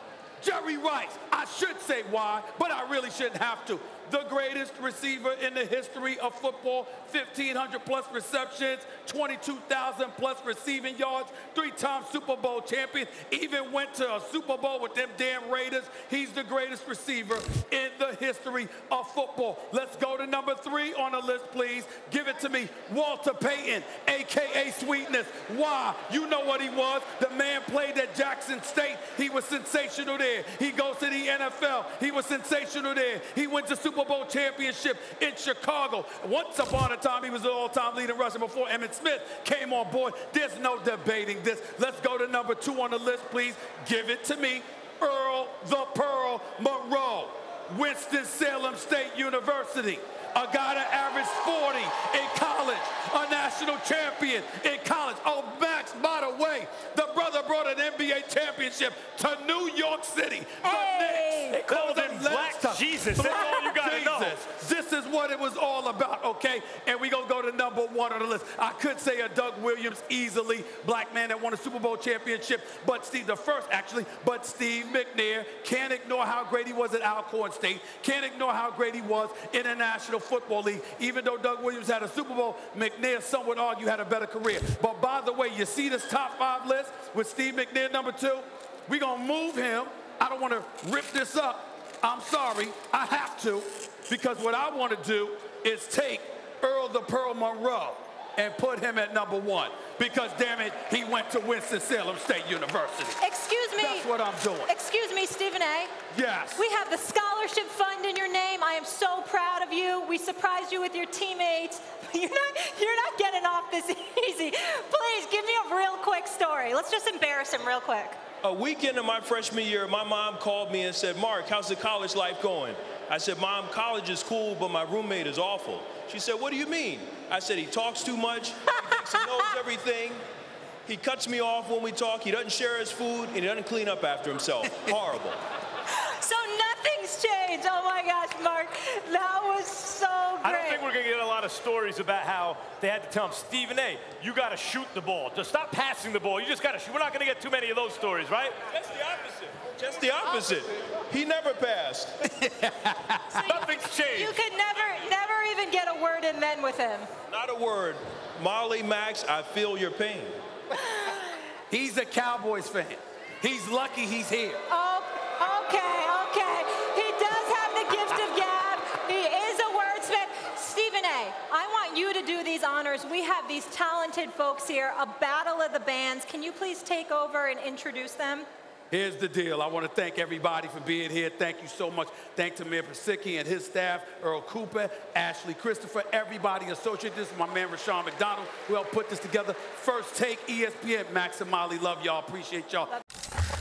Jerry Rice. I should say why, but I really shouldn't have to. The greatest receiver in the history of football, 1,500 plus receptions, 22,000 plus receiving yards, three-time Super Bowl champion, even went to a Super Bowl with them damn Raiders. He's the greatest receiver in the history of football. Let's go to number three on the list, please. Give it to me, Walter Payton, AKA Sweetness. Why? You know what he was. The man played at Jackson State. He was sensational there. He goes to the NFL. He was sensational there. He went to Super Bowl championship in Chicago. Once upon a time, he was an all-time leading rusher before Emmitt Smith came on board. There's no debating this. Let's go to number two on the list, please. Give it to me, Earl the Pearl Monroe, Winston-Salem State University. A guy that averaged 40 in college, a national champion in college. Oh, Max, by the way, the brother brought an NBA championship to New York City. The Hey! Knicks. Time. Jesus. That's all you gotta know. This is what it was all about, okay? And we gonna go to number one on the list. I could say a Doug Williams easily, black man that won a Super Bowl championship, but Steve, the first actually, but Steve McNair can't ignore how great he was at Alcorn State, can't ignore how great he was in the National Football League. Even though Doug Williams had a Super Bowl, McNair, some would argue, had a better career. But by the way, you see this top five list with Steve McNair number two? we gonna move him. I don't wanna rip this up. I'm sorry, I have to, because what I want to do is take Earl the Pearl Monroe and put him at number one. Because damn it, he went to Winston-Salem State University. Excuse me. That's what I'm doing. Excuse me, Stephen A. Yes. We have the scholarship fund in your name. I am so proud of you. We surprised you with your teammates. You're not, you're not getting off this easy. Please give me a real quick story. Let's just embarrass him real quick. A week into my freshman year, my mom called me and said, Mark, how's the college life going? I said, Mom, college is cool, but my roommate is awful. She said, What do you mean? I said, He talks too much, he thinks he knows everything. He cuts me off when we talk, he doesn't share his food, and he doesn't clean up after himself. Horrible. So nothing's changed. Oh my gosh, Mark. That was so great. I don't think we're going to get a lot of stories about how they had to tell him, Stephen A., you got to shoot the ball. Just stop passing the ball. You just got to shoot. We're not going to get too many of those stories, right? Just the opposite. Just the opposite. He never passed. Nothing's changed. You could never, never even get a word in then with him. Not a word. Molly Max, I feel your pain. He's a Cowboys fan. He's lucky he's here. Oh, honors. We have these talented folks here, a battle of the bands. Can you please take over and introduce them? Here's the deal. I want to thank everybody for being here. Thank you so much. Thank to Mayor Pasicki and his staff, Earl Cooper, Ashley Christopher, everybody associated. This is my man Rashawn McDonald who helped put this together. First Take, ESPN, Max and Molly. Love y'all. Appreciate y'all.